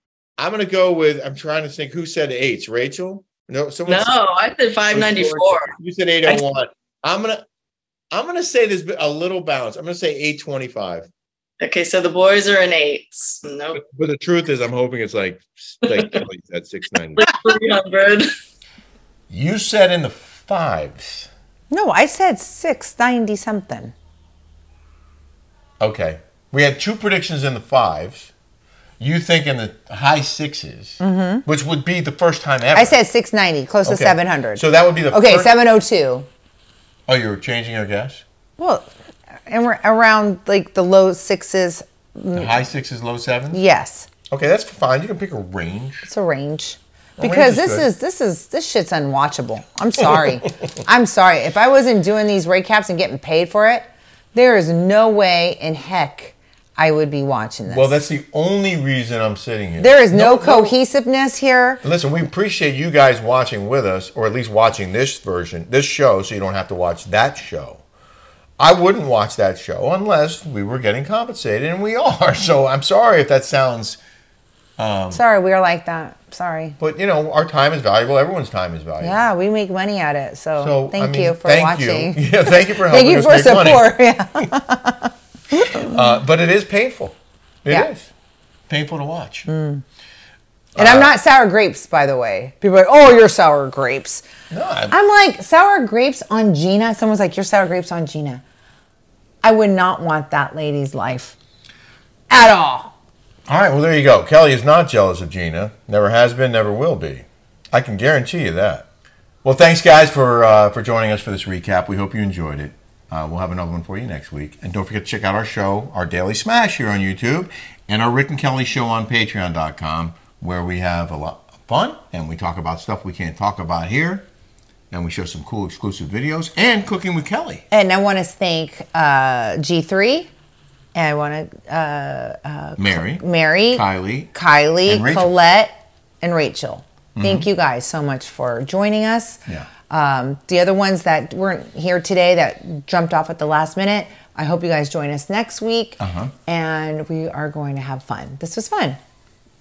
I'm gonna go with. I'm trying to think. Who said eights? Rachel? No, someone. No, said- I said 594. You said eight oh one. I'm gonna. I'm gonna say there's been a little bounce. I'm gonna say eight twenty five. Okay, so the boys are in eights. Nope. But the truth is, I'm hoping it's like like Kelly said six ninety. 300. You said in the fives. No, I said 690 something. Okay, we had two predictions in the fives. You think in the high 6s which would be the first time ever. Mm-hmm. I said 690, close to Okay. 700. So that would be the okay, first- 702. Oh, you were changing your guess. Well, and we're around like the low sixes. Mm. The high sixes, low sevens. Yes, Okay, that's fine. You can pick a range. it's a range. range is Because this good. is this is this shit's unwatchable. I'm sorry. I'm sorry. If I wasn't doing these recaps and getting paid for it, there is no way in heck I would be watching this. Well, that's the only reason I'm sitting here. there is no, cohesiveness here. Listen, we appreciate you guys watching with us, or at least watching this version, this show, so you don't have to watch that show. I wouldn't watch that show unless we were getting compensated, and we are. So I'm sorry if that sounds, Sorry, we are like that. Sorry. but you know, our time is valuable. Everyone's time is valuable. Yeah, we make money at it. So, So I thank mean, you for thank you. watching. Yeah, thank you for helping Thank you us for make money. support. Yeah. Uh, but it is painful. It is Yeah. Mm. painful to watch. And Uh, I'm not sour grapes, by the way. People are like, oh, you're sour grapes. No, I- I'm like, sour grapes on Gina? Someone's like, you're sour grapes on Gina. I would not want that lady's life at all. All right, well, there you go. Kelly is not jealous of Gina. Never has been, never will be. I can guarantee you that. Well, thanks, guys, for, uh, for joining us for this recap. We hope you enjoyed it. Uh, we'll have another one for you next week. And don't forget to check out our show, our Daily Smash here on YouTube, and our Rick and Kelly show on patreon.com, where we have a lot of fun and we talk about stuff we can't talk about here. And we show some cool exclusive videos and cooking with Kelly. And I want to thank uh, G3. And I want to uh, Mary, Mary, Kylie, Kylie, And Rachel. Colette, and Rachel. Thank you guys so much for joining us. Yeah. Um, the other ones that weren't here today that jumped off at the last minute, I hope you guys join us next week. Uh-huh. And we are going to have fun. This was fun